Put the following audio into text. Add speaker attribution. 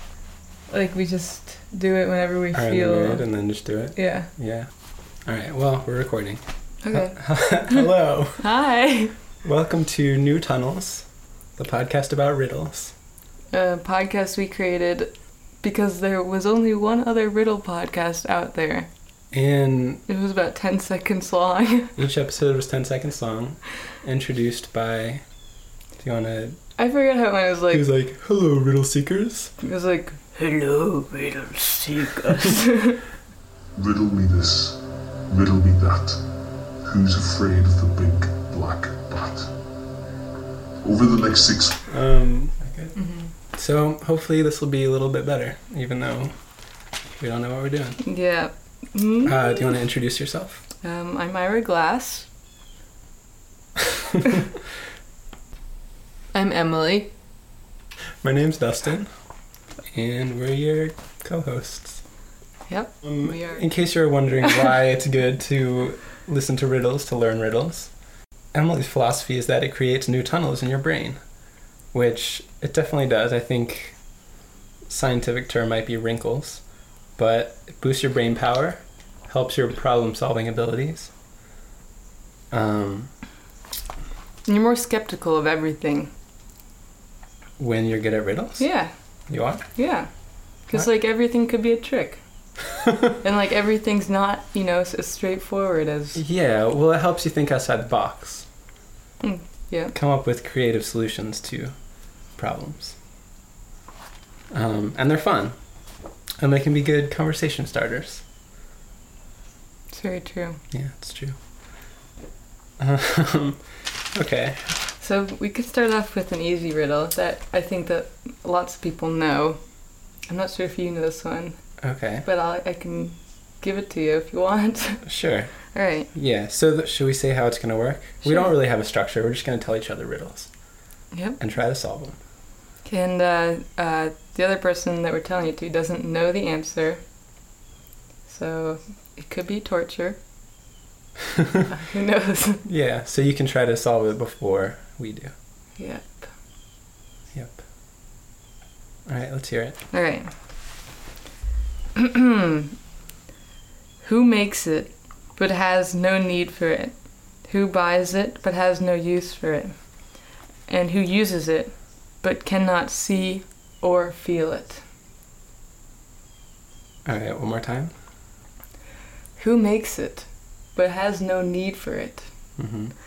Speaker 1: like we just do it whenever we
Speaker 2: Are in the
Speaker 1: feel.
Speaker 2: mood and then just do it.
Speaker 1: Yeah.
Speaker 2: Yeah. All right. Well, we're recording.
Speaker 1: Okay.
Speaker 2: Hello.
Speaker 1: Hi.
Speaker 2: Welcome to New Tunnels, the podcast about riddles.
Speaker 1: A podcast we created because there was only one other riddle podcast out there.
Speaker 2: And
Speaker 1: It was about ten seconds long.
Speaker 2: each episode was 10 seconds long, introduced by. Do you want to?
Speaker 1: I forget how mine was like.
Speaker 2: he was like, "Hello, riddle seekers."
Speaker 1: It was like, hello, riddle seekers.
Speaker 3: Riddle me this, riddle me that. Who's afraid of the big black bat? Over the next six
Speaker 2: Um, Mm-hmm. So hopefully this will be a little bit better, even though we don't know what we're doing.
Speaker 1: yeah. Hmm?
Speaker 2: Uh, do you want to introduce yourself?
Speaker 1: Um, I'm Ira Glass. I'm Emily.
Speaker 2: My name's Dustin, and we're your co-hosts.
Speaker 1: Yep.
Speaker 2: Um,
Speaker 1: We are-
Speaker 2: In case you're wondering why it's good to listen to riddles to learn riddles, Emily's philosophy is that it creates new tunnels in your brain, which it definitely does. I think scientific term might be wrinkles, but it boosts your brain power, helps your problem solving abilities. Um,
Speaker 1: You're more skeptical of everything.
Speaker 2: when you're good at riddles,
Speaker 1: Yeah,
Speaker 2: you are.
Speaker 1: yeah. Because, like, everything could be a trick. and, like, everything's not, you know, s- as straightforward as.
Speaker 2: Yeah, well, it helps you think outside the box,
Speaker 1: Hmm, Yeah.
Speaker 2: come up with creative solutions to problems. Um, and they're fun, and they can be good conversation starters.
Speaker 1: It's very true.
Speaker 2: Yeah, it's true. Um, okay,
Speaker 1: So, we could start off with an easy riddle that I think that lots of people know. I'm not sure if you know this one,
Speaker 2: okay,
Speaker 1: but I'll, I can give it to you if you want.
Speaker 2: sure.
Speaker 1: All right.
Speaker 2: Yeah, so th- should we say how it's going to work? We
Speaker 1: Sure.
Speaker 2: don't really have a structure, we're just going to tell each other riddles
Speaker 1: Yep.
Speaker 2: and try to solve them.
Speaker 1: And uh, uh, the other person that we're telling it to doesn't know the answer. So it could be torture. Uh, Who knows?
Speaker 2: Yeah, so you can try to solve it before we do.
Speaker 1: yeah.
Speaker 2: Yep. All right, let's hear it.
Speaker 1: All right. Who makes it but has no need for it? Who buys it but has no use for it? And who uses it but cannot see or feel it?
Speaker 2: All right, one more time.
Speaker 1: Who makes it but has no need for it?
Speaker 2: hmm